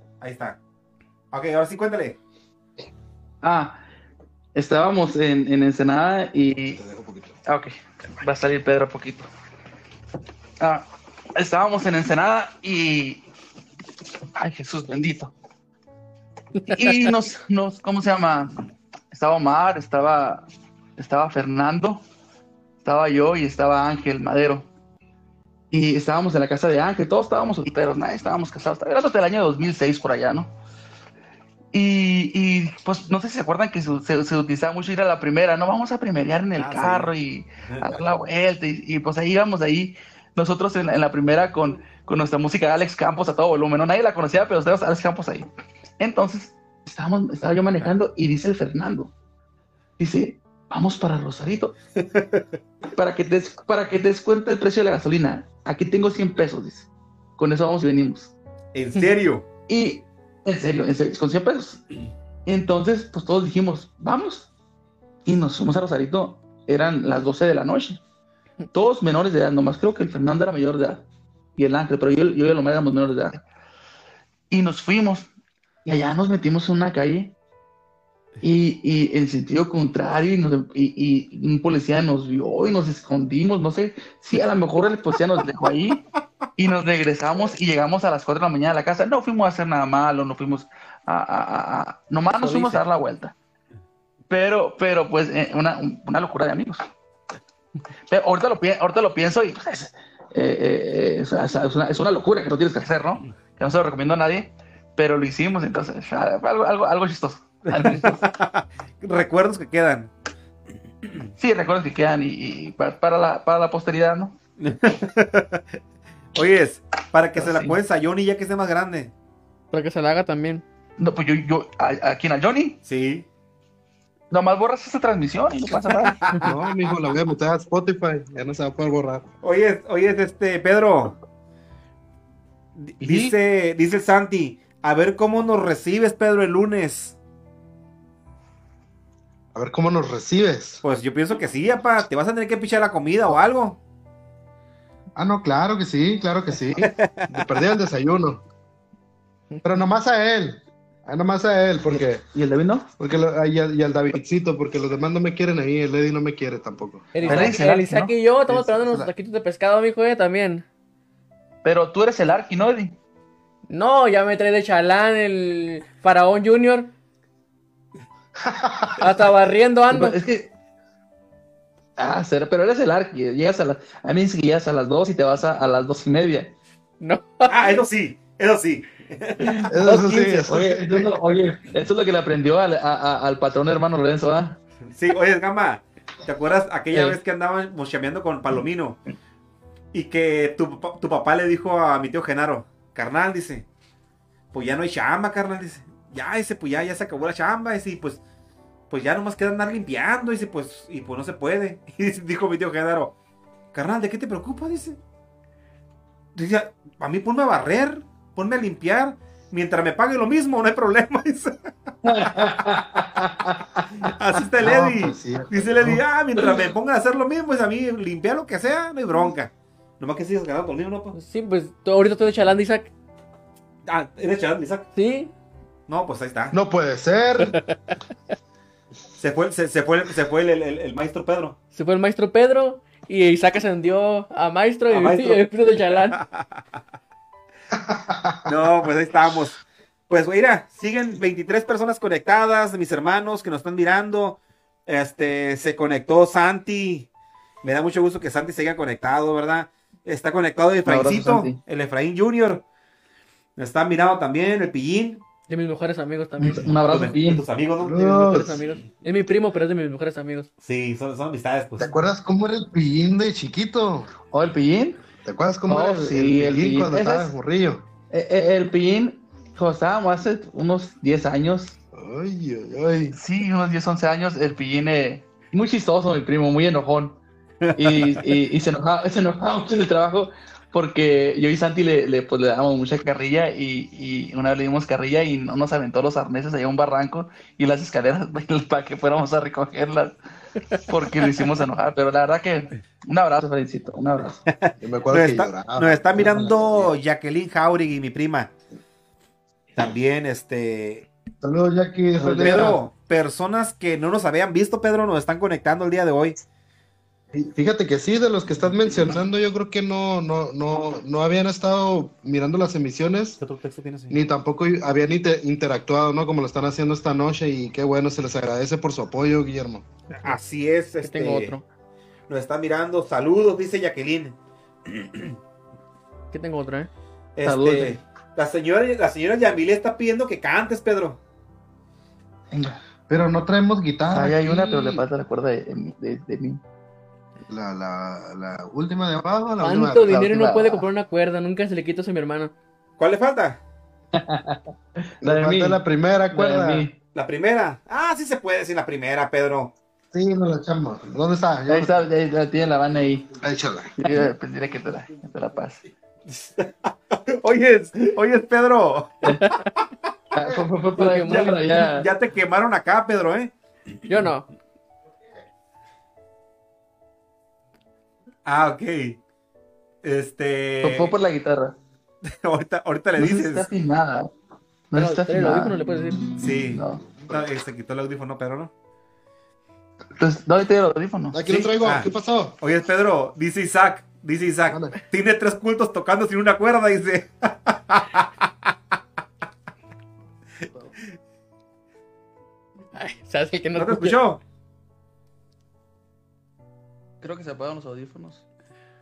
Ahí está. Ok, ahora sí cuéntale. Ah, estábamos en, en Ensenada y... Te dejo poquito. Ah, ok. Va a salir Pedro poquito. Ah, estábamos en Ensenada y... Ay, Jesús bendito. Y nos, nos, ¿cómo se llama? Estaba Omar, estaba, estaba Fernando, estaba yo y estaba Ángel Madero. Y estábamos en la casa de Ángel, todos estábamos solteros, nadie estábamos casados. Estaba hablando del año 2006 por allá, ¿no? Y, y, pues no sé si se acuerdan que se, se- se utilizaba mucho ir a la primera, ¿no? Vamos a primerear en el Ah, sí. carro y a dar la vuelta. Y, y, pues ahí íbamos ahí, nosotros en, la- en la primera con, con nuestra música Alex Campos a todo volumen. ¿no? Nadie la conocía, pero estábamos Alex Campos ahí. Entonces, estábamos, estaba yo manejando y dice el Fernando, dice, vamos para Rosarito. para, que te, para que te des cuenta el precio de la gasolina. Aquí tengo 100 pesos, dice. Con eso vamos y venimos. ¿En serio? Y, en serio, en serio, con 100 pesos. Entonces, pues todos dijimos, vamos. Y nos fuimos a Rosarito, eran las 12 de la noche. Todos menores de edad, nomás creo que el Fernando era mayor de edad. Y el Ángel, pero yo, yo y el éramos menores de edad. Y nos fuimos. Y allá nos metimos en una calle. Y, y en sentido contrario, y, nos- y- y un policía nos vio y nos escondimos. No sé si a lo mejor el policía nos dejó ahí y nos regresamos y llegamos a las 4 de la mañana a la casa. No fuimos a hacer nada malo, no fuimos a... a- a- nomás nos fuimos a dar la vuelta. Pero, pero pues, eh, una, una locura de amigos. Pero ahorita lo, ahorita lo pienso y pues, eh, eh, eh, es, es- es una, es una locura que no tienes que hacer, ¿no? Que no se lo recomiendo a nadie, pero lo hicimos, entonces, fue algo, algo, algo chistoso. algo chistoso. Recuerdos que quedan. Sí, recuerdos que quedan y, y pa- para, la, para la posteridad, ¿no? Oyes, para que se la Sí. a Johnny ya que esté más grande. Para que se la haga también. No, pues yo, yo, a, a quién, a Johnny, Sí. Nomás borras esta transmisión y no pasa nada. No, mijo, la voy a meter a Spotify. Ya no se va a poder borrar. Oyes, oyes, este, Pedro. Dice, dice el Santi, a ver cómo nos recibes, Pedro, el lunes. A ver cómo nos recibes. Pues yo pienso que sí, papá. Te vas a tener que pichar la comida o algo. Ah, no, claro que sí, claro que sí. Me perdí el desayuno. Pero nomás a él. Ah, nomás a él, porque, ¿Y el David no? porque lo- y, al, y al Davidcito, porque los demás no me quieren ahí. El Eddie no me quiere tampoco. El Isaac, dice el Isaac ¿no? y yo estamos esperando unos taquitos de pescado, mijo, eh, también. Pero tú eres el Arqui, ¿no, Eddie? No, ya me trae de chalán el Faraón Junior. Hasta barriendo ando. Es que. Ah, será- pero eres el Arqui. Llegas a las. A mí me dice que llegas a las 2 y te vas a, a las 2 y media. No. Ah, eso sí, eso sí. Eso sí, 2:15. eso Oye, eso es lo- oye, eso es lo que le aprendió al, a- a- al patrón hermano Lorenzo, ¿ah? Sí, oye, Gama, ¿te acuerdas aquella Sí. vez que andábamos chameando con Palomino? Y que tu, pa- tu papá le dijo a mi tío Genaro, carnal, dice, pues ya no hay chamba, carnal, dice. Ya, dice, pues ya, ya se acabó la chamba, dice, y pues, pues ya nomás queda andar limpiando, dice, pues, y pues no se puede. Y dice- dijo mi tío Genaro, carnal, ¿de qué te preocupas? Dice. Dice, a mí ponme a barrer, ponme a limpiar, mientras me pague lo mismo, no hay problema, dice. Así está el No, Eddie. pues sí, Dice el Eddie, ah, mientras me pongan a hacer lo mismo, pues a mí limpiar lo que sea, no hay bronca. Nomás que sigas ganando conmigo, ¿no? pa? Sí, pues ahorita estoy de chalán de Isaac. Ah, ¿eres chaval, Isaac? Sí. No, pues ahí está. No puede ser. Se fue, se, se fue, se fue el, el- el maestro Pedro. Se fue el maestro Pedro. Y Isaac ascendió a maestro y A maestro. y fui de chalán. No, pues ahí estamos. Pues mira, siguen 23 personas conectadas, mis hermanos que nos están mirando. Este, se conectó Santi. Me da mucho gusto que Santi siga conectado, ¿verdad? Está conectado el Efraíncito, el Efraín Junior. Está mirando también el Pillín. De mis mejores amigos también. Un abrazo, De- de Pillín. tus amigos, ¿no? De mis mejores amigos. Es mi primo, pero es de mis mejores amigos. Sí, son, son amistades, pues. ¿Te acuerdas cómo era el pillín de chiquito? ¿O el Pillín? ¿Te acuerdas cómo Oh, era el, sí, el el Pillín cuando Ese estaba es- morrillo? Eh, eh, el pillín, cuando estábamos hace unos 10 años, Ay, ay, ay. sí, unos 10, 11 años, el pillín, eh, muy chistoso, mi primo, muy enojón. Y, y, y se, enojaba, se enojaba mucho en el trabajo porque yo y Santi le, le, pues, le dábamos mucha carrilla y, y una vez le dimos carrilla y no nos aventó los arneses allá a un barranco y las escaleras para que fuéramos a recogerlas porque lo hicimos enojar. Pero la verdad que un abrazo, Felicito, un abrazo. Yo me acuerdo Nos que está, lloraba. nos está mirando Jacqueline Jauregui, mi prima. También, este. Saludos, Jackie. Pedro, personas que no nos habían visto, Pedro, nos están conectando el día de hoy. Fí- Fíjate que sí, de los que estás mencionando, yo creo que no, no, no, no habían estado mirando las emisiones, ¿Qué otro texto tienes ahí? ni tampoco habían inte- interactuado, ¿no? Como lo están haciendo esta noche, y qué bueno, se les agradece por su apoyo, Guillermo. Así es, este. tengo otro. Nos está mirando. Saludos, dice Jacqueline. ¿Qué tengo otro, eh? Este, Saludos. la señora, la señora Yamile está pidiendo que cantes, Pedro. Venga. Pero no traemos guitarra. Ahí hay una, pero le falta la cuerda de, de, de mí. La, la, la última de abajo, la última ¿Cuánto de arriba. dinero no última- puede comprar una cuerda? Nunca se le quita eso a mi hermano. ¿Cuál le falta? Le La de falta mí. la primera La de cuerda. mí. La primera. Ah, sí se puede sin la primera, Pedro. Sí, nos la echamos. ¿Dónde está? Yo- Ahí está, ahí la tiene la van ahí. Échala. Yo a pedirle que te la, que te la pase. Oyes, oyes, Pedro. Ah, allá. Ya te quemaron acá, Pedro, ¿eh? Yo no. Ah, ok. Este. Fue- Fue por la guitarra. ahorita, ahorita le No está dices. sin nada. No Pero, está el nada. audífono, le puedes decir. Sí. No. No, eh, se quitó el audífono, Pedro, ¿no? Entonces, ¿dónde te dio el audífono? Aquí Sí. lo traigo. Ah. ¿Qué pasó? Oye, Pedro, dice Isaac, dice Isaac, tiene tres cultos tocando sin una cuerda, dice. Ay, ¿sabes que no, ¿No te escuchó? Creo que se apagaron los audífonos.